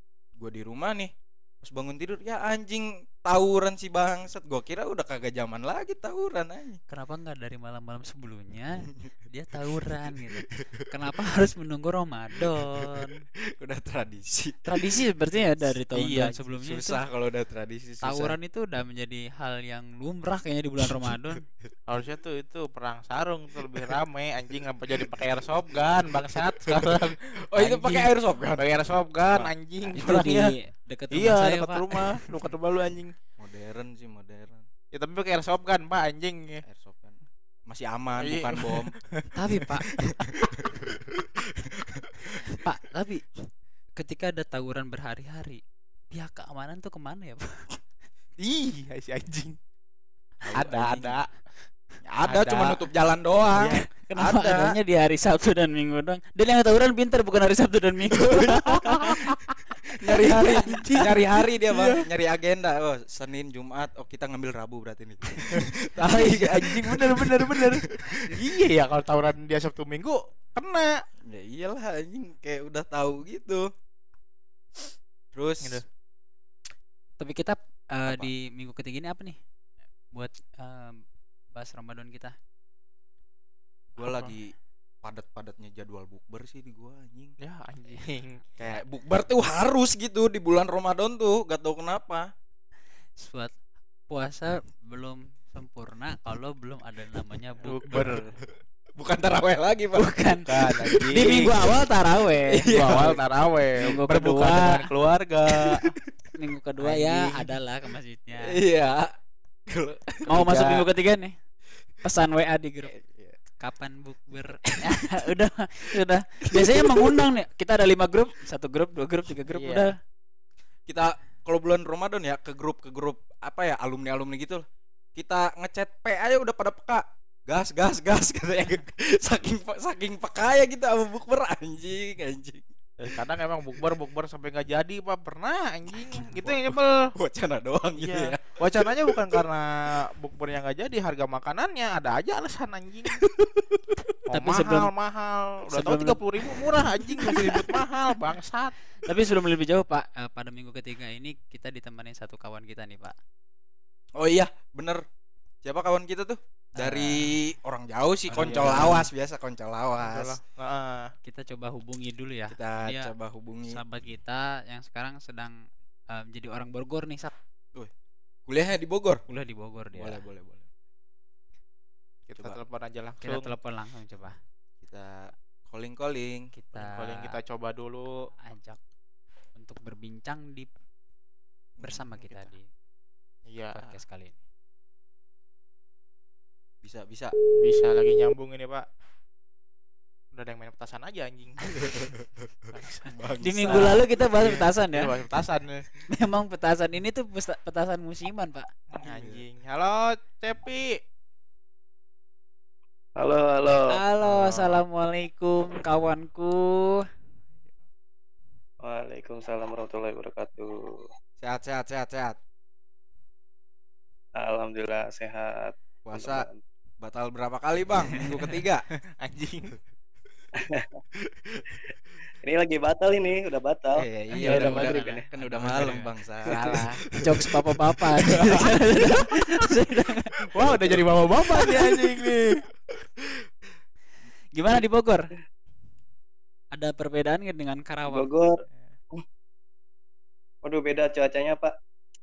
gua di rumah nih pas bangun tidur ya anjing tawuran si bangsat gua kira udah kagak zaman lagi tawuran aja Kenapa nggak dari malam-malam sebelumnya dia tawuran gitu? Kenapa harus menunggu Ramadan? udah tradisi Tradisi sepertinya ya dari tahun-tahun iya sebelumnya susah kalau udah tradisi susah. tawuran itu udah menjadi hal yang lumrah kayaknya di bulan Ramadan. Harusnya tuh itu perang sarung tuh lebih rame anjing apa jadi pakai airsoft gun bangsat sekarang. oh itu pakai airsoft kan Pakai airsoft gun anjing itu di dekat rumah Iya, saya, dekat Pak. rumah, dekat rumah lu anjing. Modern sih modern Ya tapi pakai airsoft gun, Pak anjing. airsoft kan masih aman Iya. bukan bom Tapi, Pak. Pak, tapi ketika ada tawuran berhari-hari, pihak keamanan tuh ke mana ya, Pak? Ih, si anjing. Ada, ada. Ada Ada. cuma nutup jalan doang Iya. Kenapa Ada. adanya di hari Sabtu dan Minggu doang? Dan yang tawuran pinter bukan hari Sabtu dan Minggu. nyari hari nyari hari dia bang nyari agenda oh senin jumat oh kita ngambil rabu berarti nih Tai anjing bener bener bener. iya ya kalau tawuran dia Sabtu Minggu kena. ya iyalah anjing kayak udah tahu gitu terus Gitu. tapi kita eh, Apa? di minggu ketiga ini apa nih? Buat bahas Ramadan kita. gue lagi padat-padatnya jadwal bukber sih di gua anjing Ya anjing. kayak bukber tuh harus gitu di bulan Ramadan tuh gak tau kenapa Suat puasa belum sempurna kalau belum ada namanya bukber. Bukan taraweh lagi pak Bukan. Kan anjing. Di minggu awal taraweh. Minggu awal taraweh, Minggu berbuka kedua. dengan keluarga. minggu kedua ya Anjing. adalah ke masjidnya. iya Mau masuk minggu ketiga nih. Pesan WA di grup. Iya. Kapan bukber? udah, sudah. Biasanya mengundang nih. Kita ada lima grup, satu grup, dua grup, tiga grup, Iya. udah. kita kalau bulan Ramadan ya ke grup ke grup apa ya alumni alumni gitu kita ngechat P aja udah pada peka gas gas gas katanya saking saking peka ya gitu sama bukber anjing anjing Kadang emang bukber bukber sampai nggak jadi pak pernah anjing. Itu yang nyebel. wacana doang gitu Iya. ya Wacananya bukan karena bukbernya nggak jadi, harga makanannya ada aja alasan anjing. Oh, Tapi mahal sebelum- mahal. Udah sebelum tahu leb- tiga puluh ribu murah anjing masih ribut mahal bangsat. Tapi sebelum lebih jauh Pak, eh, pada minggu ketiga ini kita ditemani satu kawan kita nih Pak. oh iya bener siapa kawan kita tuh dari orang jauh sih koncol lawas biasa koncol lawas Heeh. Kita coba hubungi dulu ya. kita Dia coba hubungi Sahabat kita yang sekarang sedang eh, menjadi orang Bogor nih, Sak. kuliahnya di Bogor Kuliah di Bogor dia. boleh boleh boleh Kita Coba. telepon aja langsung. Kita telepon langsung coba. kita calling calling Kita yang kita coba dulu. ajak untuk berbincang di bersama kita di Iya. podcast kali ini. Bisa bisa Bisa lagi nyambung ini pak. Udah ada yang main petasan aja anjing. Di minggu lalu kita bahas petasan ya. Iya, petasan nih. Memang petasan ini tuh petasan musiman, Pak. Anjing. Halo, Cepi. Halo, halo. Halo, assalamualaikum kawanku. Waalaikumsalam warahmatullahi wabarakatuh. sehat sehat sehat sehat Alhamdulillah sehat. puasa batal berapa kali bang minggu ketiga Anjing. Ini lagi batal ini, udah batal. Eh, iya, iya udah udah, maghrib udah- ini. kan udah malam bang Salah. Jokes papa-papa. Wah, udah jadi bapak-bapak nih anjing nih. Gimana di Bogor? Ada perbedaan nggak dengan Karawang? Bogor. Waduh beda cuacanya Pak.